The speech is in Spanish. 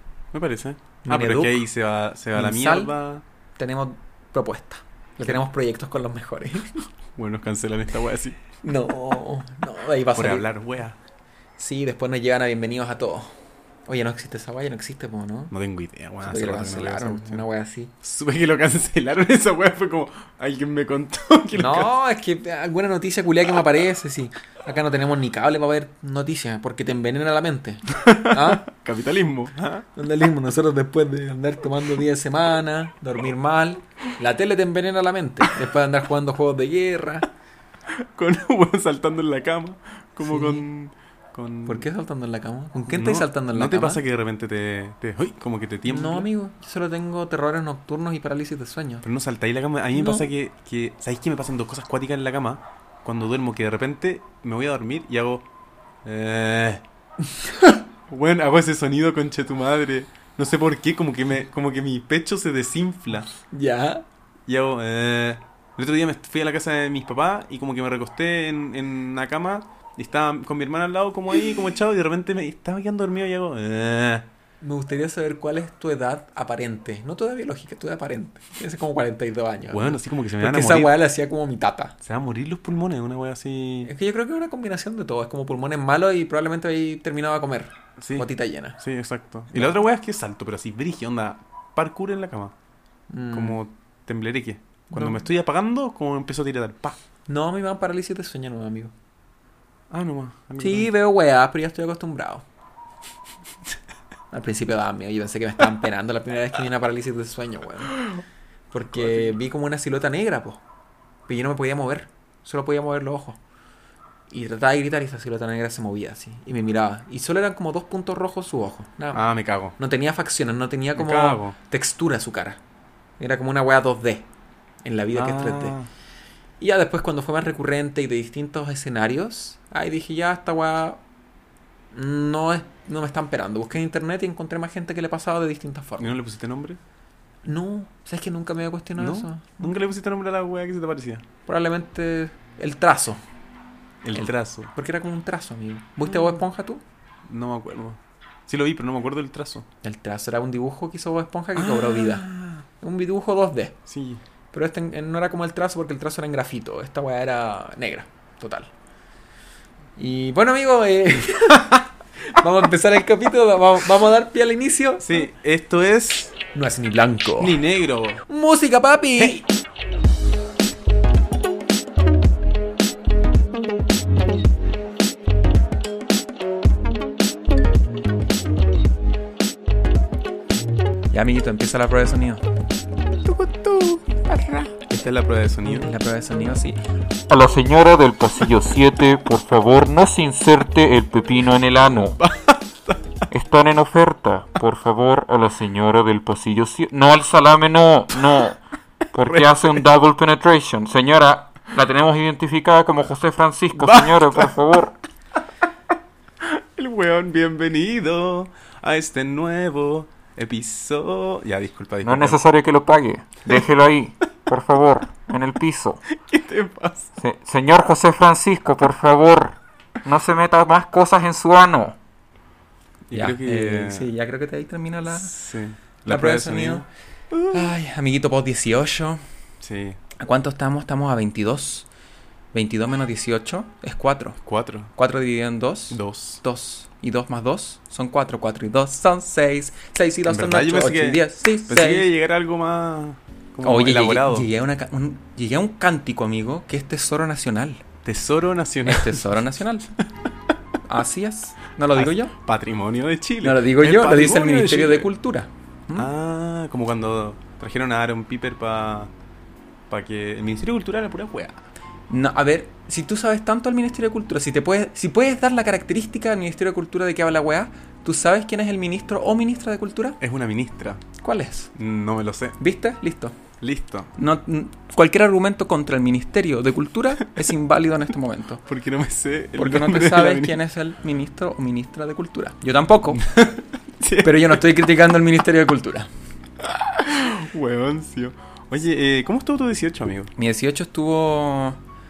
Me parece. Ah, Mineduc, pero es que ahí se va, se va la Minsal. mierda. Tenemos propuesta. Le tenemos proyectos con los mejores. Bueno, nos cancelan esta wea así. No, no, de ahí va a Por salir. hablar, wea. Sí, después nos llegan a bienvenidos a todos. Oye, no existe esa valla, no existe, po, ¿no? No tengo idea, weón. Oye, Ah, hace lo rato que no veo esa cancelaron, cuestión. una wea así. Supe que lo cancelaron esa wea fue como alguien me contó que lo cancelaron. No, es que ah, alguna noticia culia que me aparece, sí. Acá no tenemos ni cable para ver noticias, porque te envenena la mente. ¿Ah? Capitalismo. ¿ah? Vandalismo, nosotros después de andar tomando 10 semanas, dormir mal, la tele te envenena la mente, después de andar jugando juegos de guerra. Con un weón saltando en la cama. Como Sí. con, con. ¿Por qué saltando en la cama? ¿Con quién No, estáis saltando en la ¿No cama? te pasa que de repente te. te- ¡Uy! Como que te tiembla. No, amigo, yo solo tengo terrores nocturnos y parálisis de sueño. Pero no saltáis la cama. A mí me No. pasa que, que. ¿Sabéis que me pasan dos cosas cuáticas en la cama? Cuando duermo, que de repente me voy a dormir y hago. Eh. bueno, hago ese sonido, conche tu madre. No sé por qué, como que, me, como que mi pecho se desinfla. Ya. Y hago. eh. El otro día me fui a la casa de mis papás y como que me recosté en, en una cama y estaba con mi hermana al lado, como ahí, como echado, y de repente me estaba quedando dormido y hago. Eh. Me gustaría saber cuál es tu edad aparente. No tu edad biológica, tu edad aparente. Tienes como 42 años. Bueno, así como que se me van Porque a esa morir. weá la hacía como mi tata. Se van a morir los pulmones, una weá así. Es que yo creo que es una combinación de todo. Es como pulmones malos y probablemente ahí terminaba de comer. Sí, Botita llena. sí, exacto. Y la otra weá es que salto, pero así, brigio, onda, parkour en la cama. Mm. Como temblereque. Cuando No. me estoy apagando, como empiezo a tirar. Pa. Mm. No, a mí me dan parálisis de sueño, no, amigo. Ah, no más. Ah, no Sí, más. veo weá, pero ya estoy acostumbrado. Al principio daba miedo, yo pensé que me estaban penando la primera vez que vi una parálisis de sueño, weón. Porque vi como una silueta negra, po. Pero yo no me podía mover, solo podía mover los ojos. Y trataba de gritar y esa silueta negra se movía así. Y me miraba. Y solo eran como dos puntos rojos su ojo. Nada más. Ah, me cago. No tenía facciones, no tenía Me como cago. textura su cara. Era como una weá 2D. En la vida que es 3D. Ah, Y ya después cuando fue más recurrente y de distintos escenarios, ahí dije, ya, esta weá no, es, no me están esperando. Busqué en internet y encontré más gente que le pasaba de distintas ¿Y no formas. le pusiste nombre? No, ¿sabes que nunca me había cuestionado ¿No? eso? Nunca le pusiste nombre a la weá que se te parecía. Probablemente el trazo, El, El- trazo. porque era como un trazo, amigo. ¿Viste Ah. a Bob Esponja tú? No me acuerdo. Sí lo vi, pero no me acuerdo del trazo. El trazo era un dibujo que hizo Bob Esponja que Ah. cobró vida. Un dibujo 2D. Sí. Pero este en- en- no era como el trazo porque el trazo era en grafito. Esta weá era negra, total. Y bueno, amigo, eh, vamos a empezar el capítulo. Vamos, vamos a dar pie al inicio. Sí, esto es No es ni blanco. ni negro. ¡Música, papi! Hey. Ya, amiguito, empieza la prueba de sonido. Esta es la prueba de sonido. La prueba de sonido, sí. A la señora del pasillo 7, por favor, no se inserte el pepino en el ano. Están en oferta. Por favor, a la señora del pasillo 7. No al salame, no, no. Porque hace un double penetration. Señora, la tenemos identificada como José Francisco. Señora, por favor. El weón, bienvenido a este nuevo episodio. Ya, disculpa, No disculpa. es necesario que lo pague. Déjelo ahí, por favor, en el piso. ¿Qué te pasa? Se- señor José Francisco, por favor, no se meta más cosas en su ano. Y ya, creo que- eh, sí, ya creo que te ahí termina la, Sí. la prueba de sonido. Ay, amiguito, post 18. Sí. ¿A cuánto estamos? Estamos a 22. 22 menos 18 es 4. Cuatro. 4 dividido en 2. Dos. 2. Y 2 más 2 son 4. 4 y 2 son 6. 6 y 2 En son verdad, yo 8. 8 pensé y que- 10. Sí, Pensé que iba a 6. llegar algo más como Oye, llegué, elaborado. llegué a una ca- un, llegué a un cántico, amigo, que es tesoro nacional. Tesoro Nacional. Es tesoro nacional. Así es. ¿No lo digo yo? Patrimonio de Chile. No lo digo El yo, lo dice el patrimonio Ministerio de, Chile. Cultura. ¿Mm? Ah, como cuando trajeron a Aaron Piper para pa que el Ministerio de Cultura era pura weá. No, a ver, si tú sabes tanto al Ministerio de Cultura, si te puedes, si puedes dar la característica del Ministerio de Cultura de que habla weá, ¿tú sabes quién es el ministro o ministra de Cultura? Es una ministra. ¿Cuál es? No me lo sé. ¿Viste? Listo. Listo. No, n- cualquier argumento contra el Ministerio de Cultura es inválido en este momento. Porque no me sé. el Porque no nombre te de la sabes ministra. quién es el ministro o ministra de Cultura. Yo tampoco, Sí. pero yo no estoy criticando al Ministerio de Cultura. Huevoncio. Oye, eh, ¿cómo estuvo tu 18, amigo? Mi 18 estuvo.